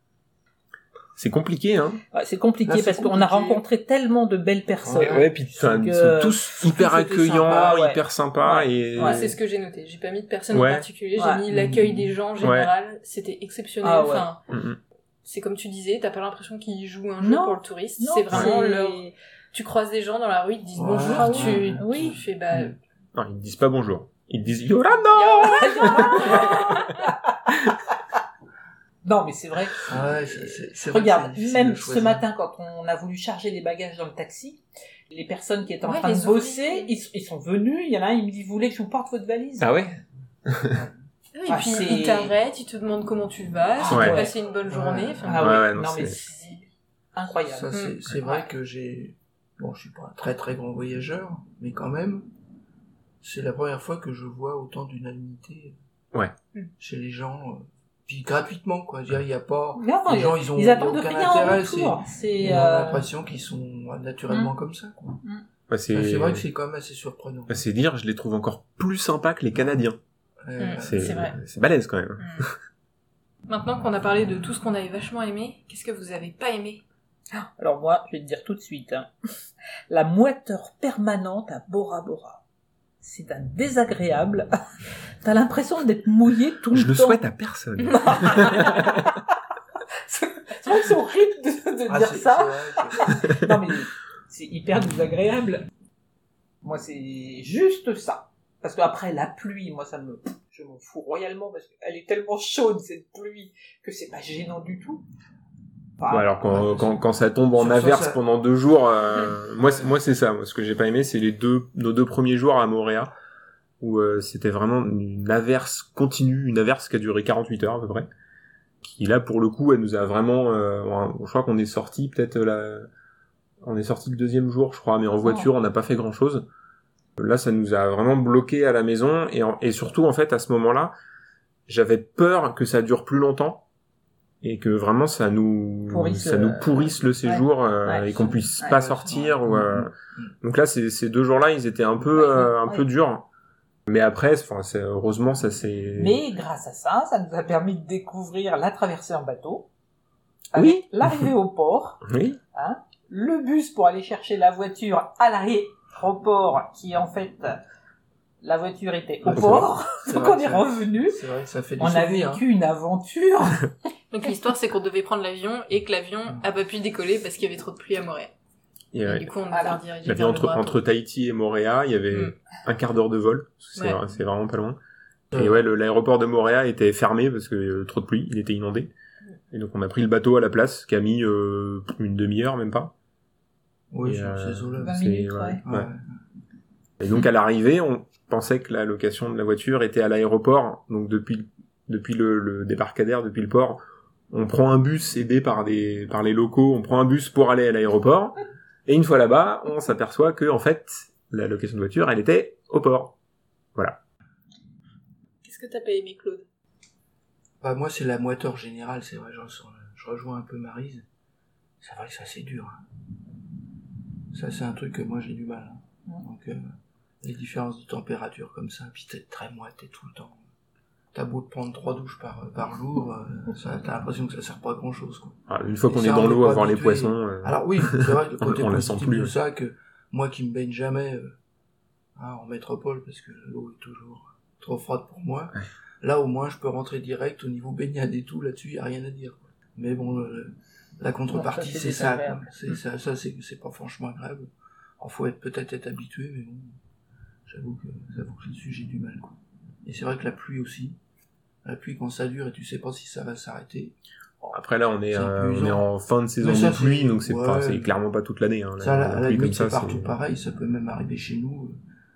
C'est compliqué, hein. Ouais, c'est compliqué Là, c'est parce qu'on compliqué. a rencontré tellement de belles personnes. Ouais, ouais, puis putain, ils ils sont sont tous hyper tous étaient accueillants, sympas, ouais. hyper sympas Ouais. et Ouais. C'est ce que j'ai noté. J'ai pas mis de personne Ouais. en particulier. J'ai Ouais. mis l'accueil des gens en général. C'était exceptionnel. Ah ouais. Enfin, Mm, mm. c'est comme tu disais, t'as pas l'impression qu'ils jouent un jeu Non. pour le touriste. Non, C'est vraiment c'est- leur tu croises des gens dans la rue, ils te disent Ouais. bonjour, Ah tu, ouais. Oui. tu fais bah. Mm. non, ils disent pas bonjour. Ils disent Yolanda. Non, mais c'est vrai. Ah Ouais, c'est- c'est- c'est vrai que c'est Regarde, difficile de même ce choisir. matin, quand on a voulu charger les bagages dans le taxi, les personnes qui étaient en Ouais, train les de bosser, ouvriers. ils, ils sont venus. Il y en a un, il me dit, vous voulez que je vous porte votre valise Ah ouais. Et Ah, puis c'est- ils t'arrêtent, ils te demandent comment tu vas, si Ouais. t'as passé une bonne journée. Enfin, Ah Ouais, ouais, ouais, non, non, mais c'est- c'est incroyable. Ça, c'est c'est vrai que j'ai. Bon, je suis pas un très très grand voyageur, mais quand même, c'est la première fois que je vois autant d'unanimité euh, Ouais. Mm. chez les gens. euh, Puis gratuitement, quoi. Je veux dire, il n'y a pas. Non, Les gens, ils ont ils attendent aucun rien en intérêt, retour. On C'est a euh, Mm. l'impression qu'ils sont euh, naturellement comme ça, quoi. Bah, Ça, Ah, C'est c'est vrai que c'est quand même assez surprenant. Bah, c'est dire, je les trouve encore plus sympas que les Canadiens. Mm. Euh, mm, C'est vrai. C'est balèze quand même. Maintenant qu'on a parlé de tout ce qu'on avait vachement aimé, qu'est-ce que vous avez pas aimé Alors moi, je vais te dire tout de suite, hein. la moiteur permanente à Bora Bora. C'est un désagréable. T'as l'impression d'être mouillé tout Je le le temps. souhaite à personne. C'est vrai que c'est horrible de, de Ah, dire c'est- ça. c'est vrai que- Non mais c'est hyper désagréable. Moi, c'est juste ça. Parce qu'après la pluie, moi, ça me, je m'en fous royalement parce qu'elle est tellement chaude cette pluie que c'est pas gênant du tout. Enfin, Ouais, alors quand, Ouais. quand, quand ça tombe en Sur- sur averse ça. pendant deux jours, euh, moi c'est- moi c'est ça. Moi, ce que j'ai pas aimé, c'est les deux nos deux premiers jours à Moréa où euh, c'était vraiment une averse continue, une averse qui a duré 48 heures à peu près. Qui là pour le coup, elle nous a vraiment. euh, on- je crois qu'on est sorti peut-être euh, la. On est sorti le deuxième jour, je crois, mais Ah. en voiture, on n'a pas fait grand chose. Là, ça nous a vraiment bloqué à la maison et, en- et surtout en fait à ce moment-là, j'avais peur que ça dure plus longtemps et que vraiment ça nous Pourrisse, ça nous euh, pourrisse le séjour euh, ouais. et qu'on puisse Ouais, pas ouais, Mm, sortir ouais. ou, euh, Mhm. donc là ces, ces deux jours-là ils étaient un peu Ouais, euh, un ouais. peu durs mais après enfin c'est- heureusement ça s'est Mais grâce à ça, ça nous a permis de découvrir la traversée en bateau, Oui. avec l'arrivée au port, oui le bus pour aller chercher la voiture à l'aéroport, qui en fait, la voiture était au Ouais, c'est port, c'est donc vrai on que est ça- revenu. C'est vrai que ça fait des On a souvenirs, hein. vécu une aventure. Donc l'histoire c'est qu'on devait prendre l'avion et que l'avion a pas pu décoller parce qu'il y avait trop de pluie à Montréal. Et, Et euh, du coup on nous Voilà. a redirigés la vie vers le entre Bora Bora. entre Tahiti et Moréa il y avait Mm. un quart d'heure de vol parce que c'est Ouais. vrai- c'est vraiment pas loin Ouais. et ouais le- l'aéroport de Moréa était fermé parce que euh, trop de pluie il était inondé Mm. et donc on a pris le bateau à la place qui a mis euh, une demi-heure même pas Oui, Et, sur euh, ces eaux-là. 20 C'est- minutes, ouais, ouais. ouais. Et Mhm. donc à l'arrivée, on pensait que la location de la voiture était à l'aéroport. Donc depuis depuis le, le débarcadère, depuis le port, on prend un bus aidé par des par les locaux. On prend un bus pour aller à l'aéroport. Et une fois là-bas, on s'aperçoit que, en fait, la location de voiture, elle était au port. Qu'est-ce que t'as pas aimé, Claude Bah, moi, c'est la moiteur générale, c'est vrai, j'en sens- je rejoins un peu Marise. C'est vrai que ça, c'est dur. hein. Ça, c'est un truc que moi, j'ai du mal. hein. Ouais. Donc, euh, les différences de température comme ça, puis t'es très moite, t'es tout le temps. T'as beau te prendre trois douches par, par jour, euh, ça- t'as l'impression que ça sert pas à grand chose, quoi. Ah, une fois qu'on Ça, est dans on est l'eau pas à voir les habitué. poissons, euh, Alors oui, c'est vrai, le On- côté on la positif sent plus, de ouais. ça, que moi qui me baigne jamais euh, hein, en métropole, parce que l'eau est toujours trop froide pour moi, Ouais. là au moins je peux rentrer direct au niveau baignade et tout, là-dessus il a rien à dire. quoi. Mais bon, le- la contrepartie Ouais, ça, c'est c'est ça, quoi. désagréable. C'est ça, ça c'est c'est pas franchement agréable. Alors faut être peut-être être habitué, mais bon, j'avoue que, j'avoue que là-dessus j'ai du mal. Quoi. Et c'est vrai que la pluie aussi, la pluie quand ça dure et tu sais pas si ça va s'arrêter, après là, on est, C'est un peu euh, on est usant. en fin de saison Mais ça, de pluie, c'est- donc c'est ouais. pas, c'est clairement pas toute l'année. Hein, la- Ça, à la, la à la pluie limite, c'est comme ça, partout c'est- pareil. Ça peut même arriver chez nous. euh,